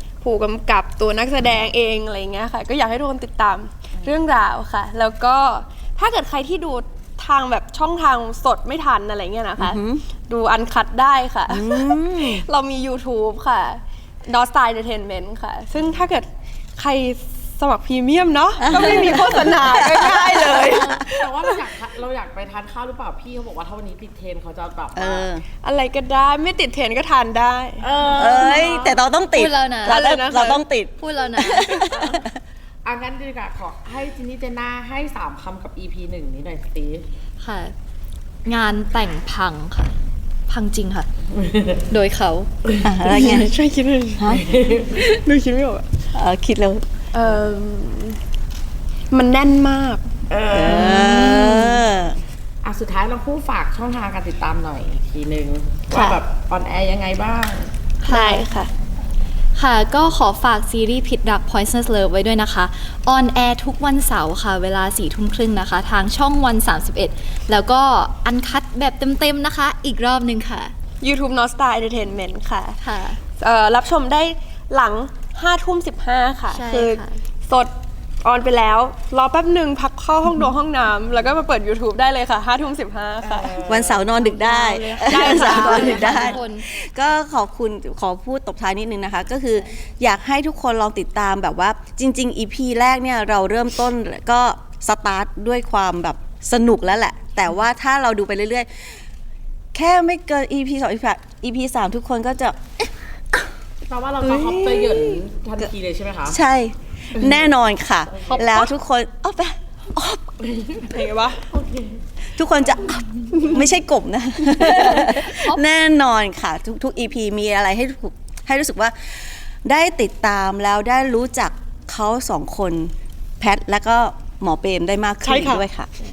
ผู้กำกับตัวนักแสดงเองอะไรเงี้ยค่ะ ก็อยากให้ทุกคนติดตามเรื่องราวค่ะ แล้วก็ ถ้าเกิดใครที่ดูทางแบบช่องทางสดไม่ทันอะไรเงี้ยนะคะ ดูอันคัดได้ค่ะ เรามี YouTube ค่ะ n o s t y Entertainment ค่ะ ซึ่งถ้าเกิดใครสมัครพรีเมียมเนาะก็ไม่มีโฆษณาง่ายๆเลย แต่ว่าเราอยากทานเราอยากไปทานข้าวหรือเปล่าพี่เขาบอกว่าถ้าวันนี้ติดเทรนเขาจะแบบเอว่าออะไรก็ได้ไม่ติดเทรนด์ก็ทานได้ เออ เอ้ย แต่เราต้องติดพูดแล้วนะ เราต้องอะไรนะคะ เราต้องติด พูดแล้วนะ อะงั้นดีกว่าขอให้จินนี่เจน่าให้สามคำกับ EP หนึ่งนี้หน่อยสิค่ะ งานแต่งพังค่ะ พังจริงค่ะ โดยเขาอะอะไรไงช่วยคิดหน่อยฮะดูคิดไม่ออกอะเออคิดแล้วเออมันแน่นมาก เอเอออ อะสุดท้ายเราพูดฝากช่องทางการติดตามหน่อยอีกทีนึงค่ะว่าแบบออนแอร์ยังไงบ้าง ได้ค่ะ ค่ะ ก็ขอฝากซีรีส์ผิดรัก Poisonous Love ไว้ด้วยนะคะออนแอร์ทุกวันเสาร์ค่ะ เวลา4ี่ทุ่มครึ่งนะคะ ทางช่องวัน 31 แล้วก็อันคัดแบบเต็มๆนะคะ อีกรอบหนึ่งค่ะ YouTube n o s t a r Entertainment ค่ะค่ะเอ่อรับชมได้หลัง5ทุ่ม15 ค่ะใช่คือค่ะสด ออนไปแล้ว รอแป๊บหนึ่งพักเข้าห้องโดห้องน้ำแล้วก็มาเปิด YouTube ได้เลยค่ะห้าทุ่มสิบห้าค่ะ วันเสาร์นอนดึกได้ได้วันค่ะเสาร์นอนดึกได้ ทุกคน ก็ขอบคุณขอพูดตบท้ายนิดนึงนะคะ ก็คืออยากให้ทุกคนลองติดตามแบบว่าจริง ๆ EP แรกเนี่ยเราเริ่มต้นก็สตาร์ทด้วยความแบบสนุกแล้วแหละ แต่ว่าถ้าเราดูไปเรื่อยๆ แค่ไม่เกิน EP 2 EP 3 EP 3ทุกคนก็จะ แปลว่าเราก็ฮอปเตอร์เหยินทันทีเลยใช่ไหมคะ ใช่ แน่นอนค่ะ แล้วทุกคนอ๊อฟไปอ๊อฟเห็นปะทุกคนจะอ๊อฟไม่ใช่กบนะ แน่นอนค่ะ ทุกทุก EP มีอะไรให้ถูกให้รู้สึกว่าได้ติดตามแล้วได้รู้จักเขาสองคนแพทและก็หมอเปรมได้มากขึ้นด้วยค่ะ